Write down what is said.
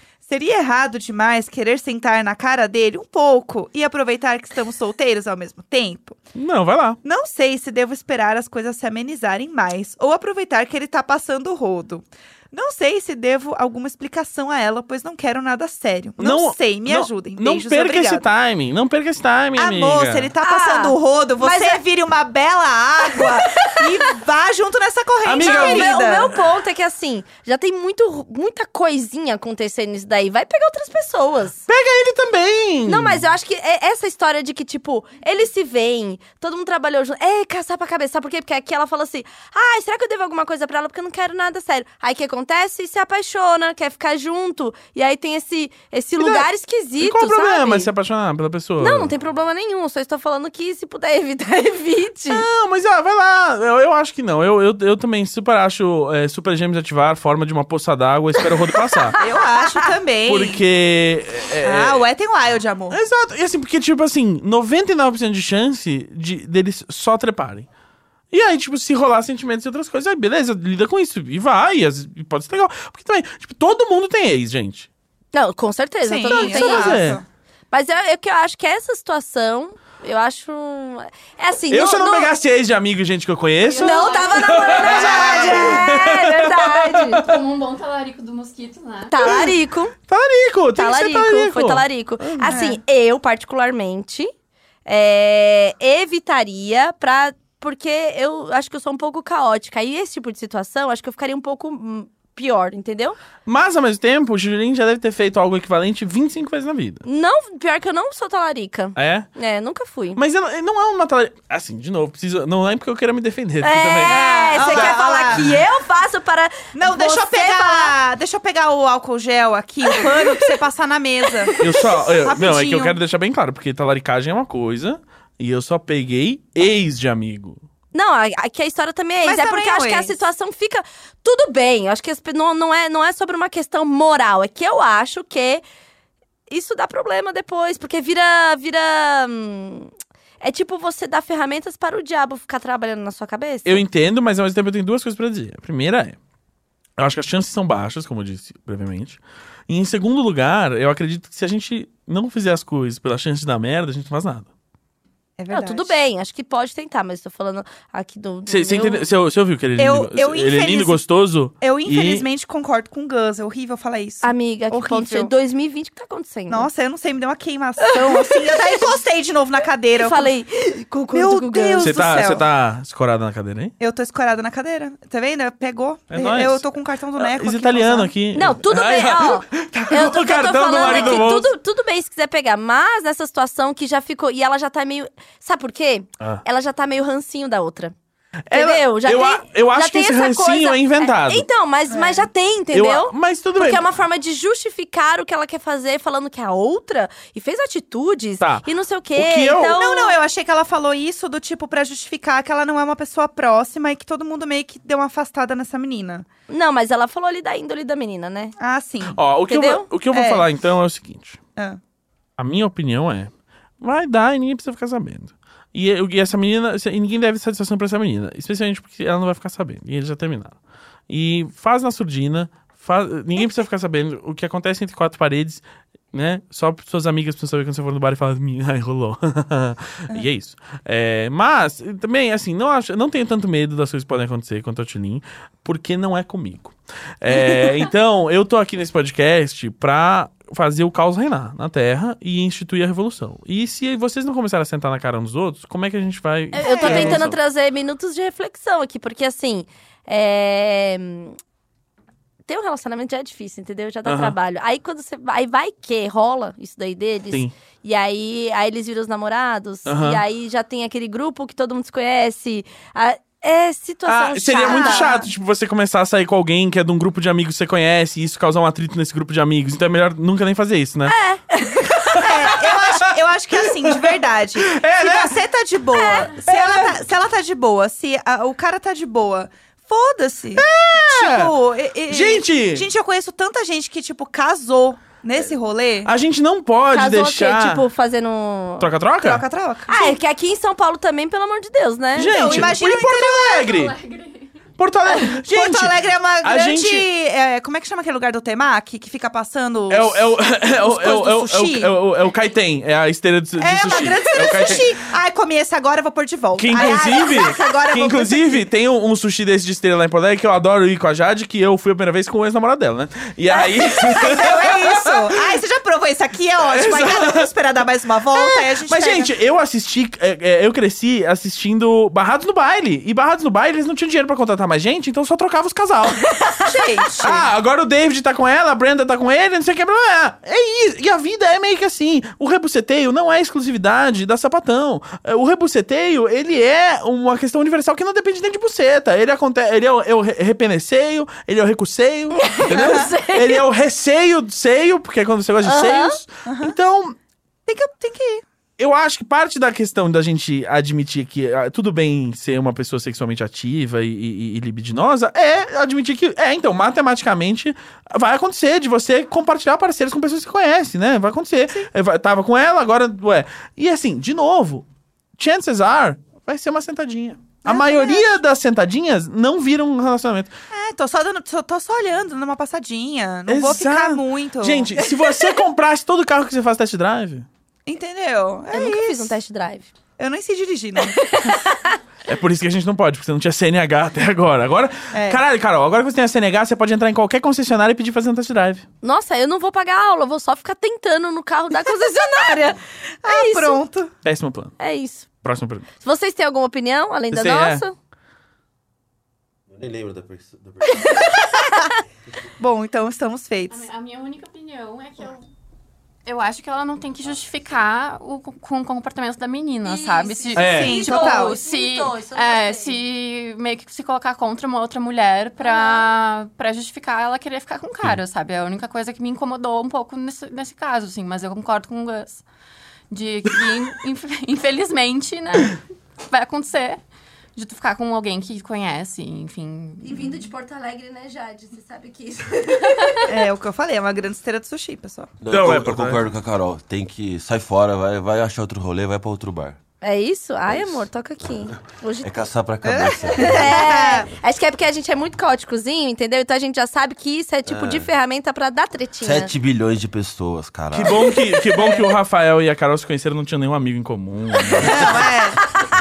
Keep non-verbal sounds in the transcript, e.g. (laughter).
Seria errado demais querer sentar na cara dele um pouco e aproveitar que estamos solteiros ao mesmo tempo? Não, vai lá. Não sei se devo esperar as coisas se amenizarem mais ou aproveitar que ele tá passando o rodo. Não sei se devo alguma explicação a ela, pois não quero nada sério. Não, sei, me não- ajudem. Não Beijos, perca obrigada. esse timing. Não perca esse timing, Ah, amiga. moça, ele tá Ah, passando o rodo, mas você é- vire uma bela (laughs) água e vá junto nessa corrente, Amiga, Não, o, querida. meu, o meu ponto é que assim, já tem muito, muita coisinha acontecendo nisso daí. Vai pegar outras pessoas. Ele também. Não, mas eu acho que é essa história de que, tipo, eles se veem, todo mundo trabalhou junto. É, caçar pra cabeça. Sabe por quê? Porque aqui ela fala assim: ai, será que eu devo alguma coisa pra ela? Porque eu não quero nada sério. Aí o que acontece? Se apaixona, quer ficar junto. E aí tem esse, esse lugar E esquisito. qual o problema sabe? em se apaixonar pela pessoa? Não, não tem problema nenhum. Só estou falando que se puder (laughs) evitar, evite. Não, mas ah, vai lá. Eu, eu acho que não. Eu, eu, eu também super acho é, Super Gêmeos ativar, forma de uma poça d'água, espero o rodo (laughs) passar. Eu acho também. Porque. é, Ah, Wet n Wild, amor. Exato. E assim, porque, tipo assim, 99% de chance de, deles só treparem. E aí, tipo, se rolar sentimentos e outras coisas, aí beleza, lida com isso. E vai, e, as- e pode ser legal. Porque também, tipo, todo mundo tem ex, gente. Não, com certeza. todo mundo isso tem é isso. fazer. Mas eu, eu, que eu acho que essa situação, eu acho. É assim. eu, não, se eu não, não pegasse ex de amigo e gente que eu conheço. Não tava namorando a Jade. É verdade. Como um bom talarico do mosquito, né? Talarico. Talarico, tem que ser tá Talarico. é talarico. Tá Uhum. É. Foi talarico. Assim, eu, particularmente, é, evitaria pra. Porque eu acho que eu sou um pouco caótica. E esse tipo de situação, acho que eu ficaria um pouco hum, pior, entendeu? Mas, ao mesmo tempo, o Julinho já deve ter feito algo equivalente 25 vezes na vida. Não, pior que eu não sou talarica. É? É, nunca fui. Mas ela- não é uma talarica. Assim, de novo, preciso... não é porque eu queira me defender aqui também. É, Não, você não, quer não. falar que eu faço para. tá. Ah, Não, deixa eu você pegar. falar- Deixa eu pegar o álcool gel aqui, o pano, pra você passar na mesa. Eu (laughs) só. eu- não, é que eu Rapidinho. quero deixar bem claro, porque talaricagem é uma coisa e eu só peguei ex de amigo. Não, a- aqui a história também é Mas isso. É porque também eu é acho que a isso. situação fica. Tudo bem. Eu acho que as pe- não, não, é, não é sobre uma questão moral. É que eu acho que isso dá problema depois. Porque vira. vira hum, é tipo você dar ferramentas para o diabo ficar trabalhando na sua cabeça. Eu entendo, mas ao mesmo tempo eu tenho duas coisas pra dizer. A primeira é. Eu acho que as chances são baixas, como eu disse brevemente. E em segundo lugar, eu acredito que se a gente não fizer as coisas pela chance de dar merda, a gente não faz nada. É Não, verdade. tudo bem, acho que pode tentar, mas estou falando aqui do. do Você você meu- entendeu? Você você ouviu que ele é Eu- lindo, eu, ele é lindo infeliz- gostoso? Eu, E- infelizmente, concordo com o Gus. É horrível falar isso. Amiga, que Horrível. ponto de 2020 que tá acontecendo? Nossa, eu não sei, me deu uma queimação, assim. Eu até encostei de novo na cadeira. eu Eu falei. concordo Meu com o Gus. Deus. Você do tá, céu. você tá escorada na cadeira, hein? Eu tô escorada na cadeira. Tá vendo? Pegou. É eu, nóis. eu tô com o cartão do Neco. Esse aqui Ah, italiano encostado. aqui. Não, tudo Ai, bem, tá ó. Eu, o com que o eu tô cartão do falando é marido que do tudo, tudo bem se quiser pegar, mas nessa situação que já ficou. E ela já tá meio. Sabe por quê? (laughs) Ah. Ela já tá meio rancinho da outra. Ela- Entendeu? Já É, eu tem- a- eu já acho que tem esse essa rancinho coisa- é inventado. então, mas, mas já tem, Eu- entendeu? Mas tudo Porque bem. é uma forma de justificar o que ela quer fazer, falando que a outra. E fez atitudes. Tá. E não sei o quê. O que eu- então... Não, não, eu achei que ela falou isso do tipo pra justificar que ela não é uma pessoa próxima e que todo mundo meio que deu uma afastada nessa menina. Não, mas ela falou ali da índole da menina, né? Ah, sim. Ó, o que, eu, Entendeu? vou- o que eu vou É. falar então é o seguinte. Ah. A minha opinião é: vai dar e ninguém precisa ficar sabendo. E, eu- e essa menina, e ninguém deve satisfação pra essa menina, especialmente porque ela não vai ficar sabendo. E eles já terminaram. E faz na surdina, faz- ninguém precisa ficar sabendo o que acontece entre quatro paredes, né? Só suas amigas precisam saber quando você for no bar e falar, "Minha, ai, rolou. (laughs) e é isso. É, mas, também, assim, não, acho, não tenho tanto medo das coisas que podem acontecer quanto a Tilin, porque não é comigo. É, então, eu tô aqui nesse podcast pra fazer o caos reinar na Terra e instituir a revolução. E se vocês não começarem a sentar na cara uns dos outros, como é que a gente vai... Eu- Eu tô É. tentando trazer minutos de reflexão aqui, porque assim. É... Ter um relacionamento já é difícil, entendeu? Já dá Aham. trabalho. Aí quando você. Aí vai que rola isso daí deles. Sim. E aí, aí eles viram os namorados. Aham. E aí já tem aquele grupo que todo mundo se conhece. Ah, É situação Ah, seria chata. muito chato, tipo, você começar a sair com alguém que é de um grupo de amigos que você conhece e isso causar um atrito nesse grupo de amigos. Então é melhor nunca nem fazer isso, né? É, eu acho, eu acho que assim, (laughs) de verdade. É, se né? você tá de boa, se, ela tá, se ela tá de boa, se a- o cara tá de boa, foda-se. Tipo, e- e- É. Gente! Gente, eu conheço tanta gente que, tipo, casou nesse rolê. A gente não pode Casou deixar... que, tipo, fazendo. Troca-troca? Troca, troca. Ah, é que aqui em São Paulo também, pelo amor de Deus, né? Gente, Então, imagina em o Porto Alegre. Porto Alegre. Gente, Porto Alegre é uma a grande. gente- é, como é que chama aquele lugar do Temac? Que fica passando. os- É o, (laughs) é o, é o, os é o, é o, coisas do sushi. é o- é o Kaiten, é a esteira de, su- de É, sushi. uma grande É o cena de Kaiten. sushi. Ai, comi esse agora, vou pôr de volta. Que Ai, ai, inclusive, esse agora eu que vou pôr de inclusive tem um, um sushi desse de estrela lá em Porto Alegre que eu adoro ir com a Jade, que eu fui a primeira vez com o ex-namorado dela, né? E (laughs) aí. Então é isso. Ai, você já provou isso aqui? É ótimo. Aí cada um esperar dar mais uma volta, aí a gente Mas, pega. gente, eu assisti. é, é, eu cresci assistindo Barrados no Baile. E Barrados no Baile, eles não tinham dinheiro pra contratar mais gente, então só trocava os (laughs) casal. Gente, Ah, agora o David tá com ela, a Brenda tá com ele, não sei o que. blá, blá. É isso. E a vida é meio que assim. O rebuceteio não é exclusividade da sapatão. É, O rebuceteio, ele é uma questão universal que não depende nem de buceta. Ele, aconte... ele é o, é o re- repeneceio, ele é o recuceio, entendeu? ele é o receio do seio, porque é quando você gosta de seios. Então, tem que, tem que ir. eu acho que parte da questão da gente admitir que ah, tudo bem ser uma pessoa sexualmente ativa e, e- e libidinosa é admitir que, é, então, matematicamente vai acontecer de você compartilhar parceiros com pessoas que você conhece, né? Vai acontecer. Eu va- tava com ela, agora, ué. E assim, de novo, chances are, vai ser uma sentadinha. A maioria das sentadinhas não viram um relacionamento. É, tô só, dando, tô, tô só olhando, dando uma passadinha. Não vou Exato. ficar muito. Gente, se você comprasse todo carro que você faz test drive, Entendeu? É Eu nunca isso. fiz um test drive. Eu nem sei (laughs) dirigir, né? não. É por isso que a gente não pode, porque você não tinha CNH até agora. Agora, É. caralho, Carol, agora que você tem a CNH, você pode entrar em qualquer concessionária e pedir fazer um test drive. Nossa, eu não vou pagar aula, eu vou só ficar tentando no carro da concessionária. (laughs) É ah, pronto. Décimo plano. é isso. Próximo pergunta. Se vocês têm alguma opinião, além da Sim, é. nossa, Eu nem lembro da pergunta. Bom, então estamos feitos. A minha única opinião é que eu. Eu acho que ela não tem que justificar o, com o comportamento da menina, Isso, sabe? isso, É. sim, tipo, total. se, Então, isso eu é, gostei. se meio que se colocar contra uma outra mulher pra, pra justificar ela querer ficar com o cara, sabe? É a única coisa que me incomodou um pouco nesse, nesse caso, assim. Mas eu concordo com o Gus. De que, (laughs) in- infelizmente, né? Vai acontecer de tu ficar com alguém que conhece, enfim. E vindo de Porto Alegre, né, Jade? Você sabe que isso. É o que eu falei, é uma grande esteira de sushi, pessoal. Não, Não, eu, é, eu concordo com a Carol. Tem que. Sai fora, vai, vai achar outro rolê, vai pra outro bar. É isso? Ai, amor, toca (laughs) aqui. Hoje É caçar pra cabeça. É, acho que é porque a gente é muito caóticozinho, entendeu? Então a gente já sabe que isso é tipo de ferramenta pra dar tretinha. 7 bilhões de pessoas, caralho. Que bom que, que bom que o Rafael e a Carol se conheceram, não tinham nenhum amigo em comum. né? Não, é.